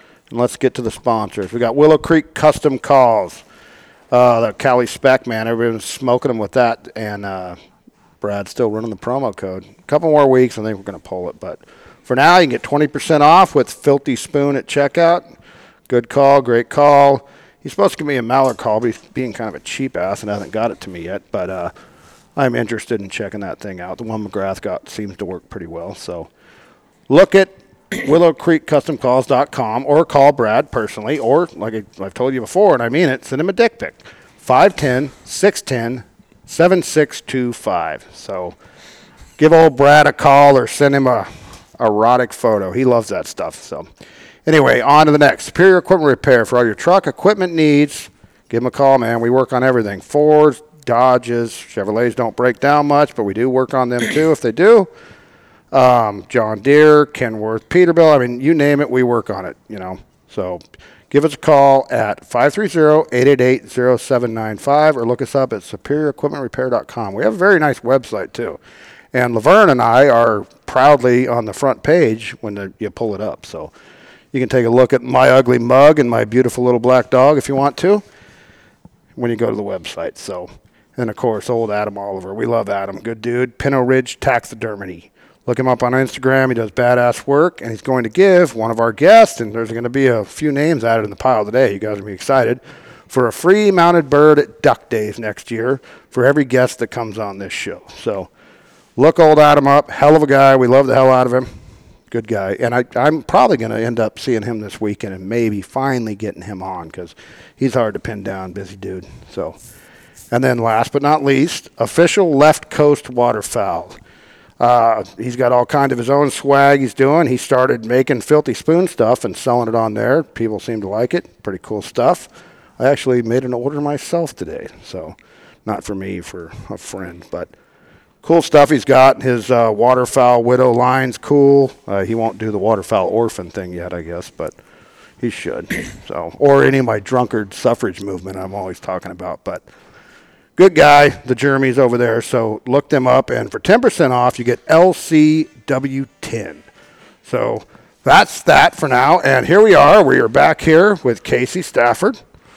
and let's get to the sponsors. We got Willow Creek Custom Calls, uh, the Cali Spec Man. Everyone's smoking them with that, and uh, Brad's still running the promo code. A couple more weeks, I think we're going to pull it. But for now, you can get 20% off with Filthy Spoon at checkout. Good call, great call. He's supposed to give me a Mallard call, but he's being kind of a cheap ass and hasn't got it to me yet. But uh, I'm interested in checking that thing out. The one McGrath got seems to work pretty well. So look at willowcreekcustomcalls.com or call Brad personally, or like I, I've told you before, and I mean it, send him a dick pic. 510 610 7625. So give old Brad a call or send him a erotic photo. He loves that stuff. So anyway, on to the next. Superior Equipment Repair for all your truck equipment needs. Give him a call, man. We work on everything. Fords, Dodges, Chevrolets don't break down much, but we do work on them too if they do. John Deere, Kenworth, Peterbilt. I mean, you name it, we work on it, you know. So give us a call at 530-888-0795 or look us up at superiorequipmentrepair.com. We have a very nice website too. And Laverne and I are proudly on the front page when the, you pull it up. So you can take a look at my ugly mug and my beautiful little black dog if you want to when you go to the website. So, and of course, old Adam Oliver. We love Adam. Good dude. Pinot Ridge Taxidermy. Look him up on Instagram. He does badass work, and he's going to give one of our guests, and there's going to be a few names added in the pile today. You guys are going to be excited for a free mounted bird at Duck Days next year for every guest that comes on this show. So, look old Adam up. Hell of a guy. We love the hell out of him. Good guy. And I, I'm probably going to end up seeing him this weekend and maybe finally getting him on because he's hard to pin down. Busy dude. So, and then last but not least, official left coast waterfowl. Uh, he's got all kind of his own swag he's doing. He started making filthy spoon stuff and selling it on there. People seem to like it. Pretty cool stuff. I actually made an order myself today, so not for me, for a friend, but cool stuff he's got. His uh, waterfowl widow line's cool. Uh, he won't do the waterfowl orphan thing yet, I guess, but he should. So, or any of my drunkard suffrage movement I'm always talking about, but good guy. The Jeremy's over there, so look them up. And for ten percent off, you get LCW10. So that's that for now. And here we are. We are back here with Casey Stafford